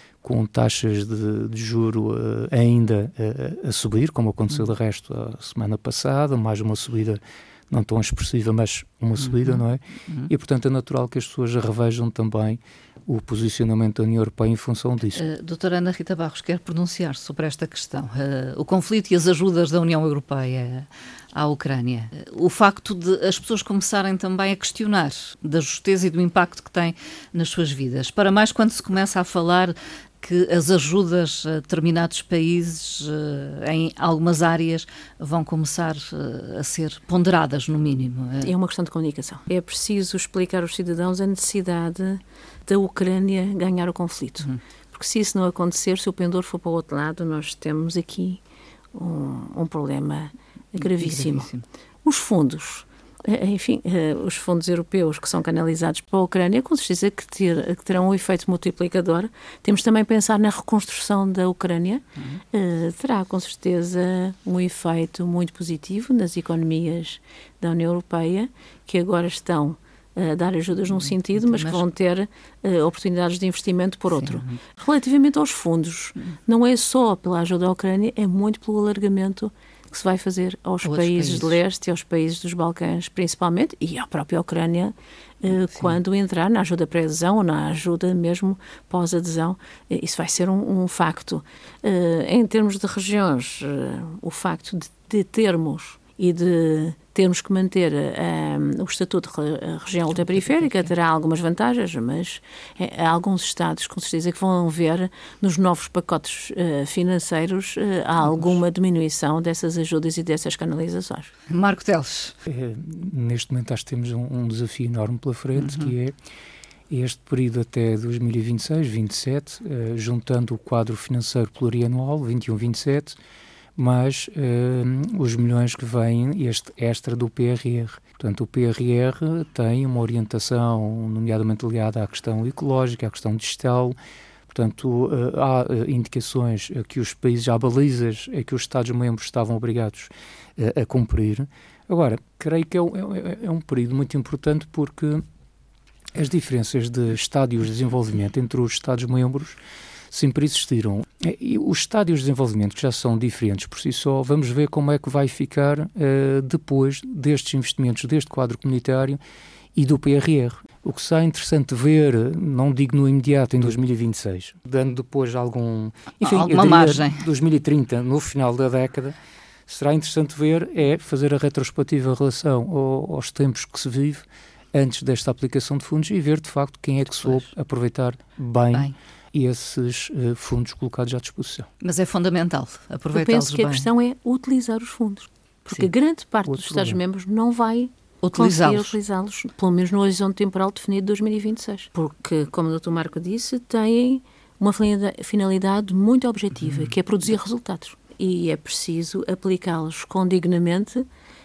com taxas de, de juro uh, ainda uh, a subir, como aconteceu de resto a semana passada, mais uma subida não tão expressiva, mas uma subida, uhum. não é? Uhum. E portanto é natural que as pessoas revejam também o posicionamento da União Europeia em função disso. Uh, doutora Ana Rita Barros quer pronunciar-se sobre esta questão. Uh, o conflito e as ajudas da União Europeia à Ucrânia. Uh, o facto de as pessoas começarem também a questionar da justeza e do impacto que tem nas suas vidas. Para mais quando se começa a falar que as ajudas a determinados países em algumas áreas vão começar a ser ponderadas, no mínimo. É uma questão de comunicação. É preciso explicar aos cidadãos a necessidade da Ucrânia ganhar o conflito. Uhum. Porque se isso não acontecer, se o pendor for para o outro lado, nós temos aqui um, um problema gravíssimo. gravíssimo. Os fundos, eh, enfim, eh, os fundos europeus que são canalizados para a Ucrânia, com certeza que, ter, que terão um efeito multiplicador. Temos também pensar na reconstrução da Ucrânia. Uhum. Uh, terá, com certeza, um efeito muito positivo nas economias da União Europeia, que agora estão uh, dar ajudas num sentido, mas que vão ter uh, oportunidades de investimento por outro. Sim. Relativamente aos fundos, não é só pela ajuda à Ucrânia, é muito pelo alargamento que se vai fazer aos países, países de leste e aos países dos Balcãs, principalmente, e à própria Ucrânia, uh, quando entrar na ajuda pré-adesão ou na ajuda mesmo pós-adesão. Isso vai ser um, um facto. Uh, em termos de regiões, uh, o facto de, de termos e de termos que manter um, o estatuto de região ultraperiférica terá algumas vantagens, mas é, há alguns Estados, com certeza, que vão ver nos novos pacotes uh, financeiros uh, há alguma diminuição dessas ajudas e dessas canalizações. Marco Teles. É, neste momento acho que temos um, um desafio enorme pela frente, uhum. que é este período até 2026-27, uh, juntando o quadro financeiro plurianual 21-27, mais uh, os milhões que vêm este extra do PRR. Portanto, o PRR tem uma orientação, nomeadamente ligada à questão ecológica, à questão digital. Portanto, uh, há indicações que os países, há balizas que os Estados-membros estavam obrigados a cumprir. Agora, creio que é um, é, é um período muito importante porque as diferenças de estádios de desenvolvimento entre os Estados-membros sempre existiram. E os estádios de desenvolvimento que já são diferentes por si só, vamos ver como é que vai ficar uh, depois destes investimentos, deste quadro comunitário e do PRR. O que será interessante ver, não digo no imediato, em 2026, dando depois algum. Enfim, alguma margem. 2030, no final da década, será interessante ver é fazer a retrospectiva em relação ao, aos tempos que se vive antes desta aplicação de fundos e ver de facto quem é que soube aproveitar bem, bem. Esses uh, fundos colocados à disposição. Mas é fundamental aproveitar Eu penso que bem. a questão é utilizar os fundos, porque Sim. grande parte Outro dos Estados-membros não vai utilizá-los, utilizá-los, pelo menos no horizonte temporal definido de 2026. Porque, como o Dr. Marco disse, têm uma finalidade muito objetiva, uhum. que é produzir resultados. E é preciso aplicá-los condignamente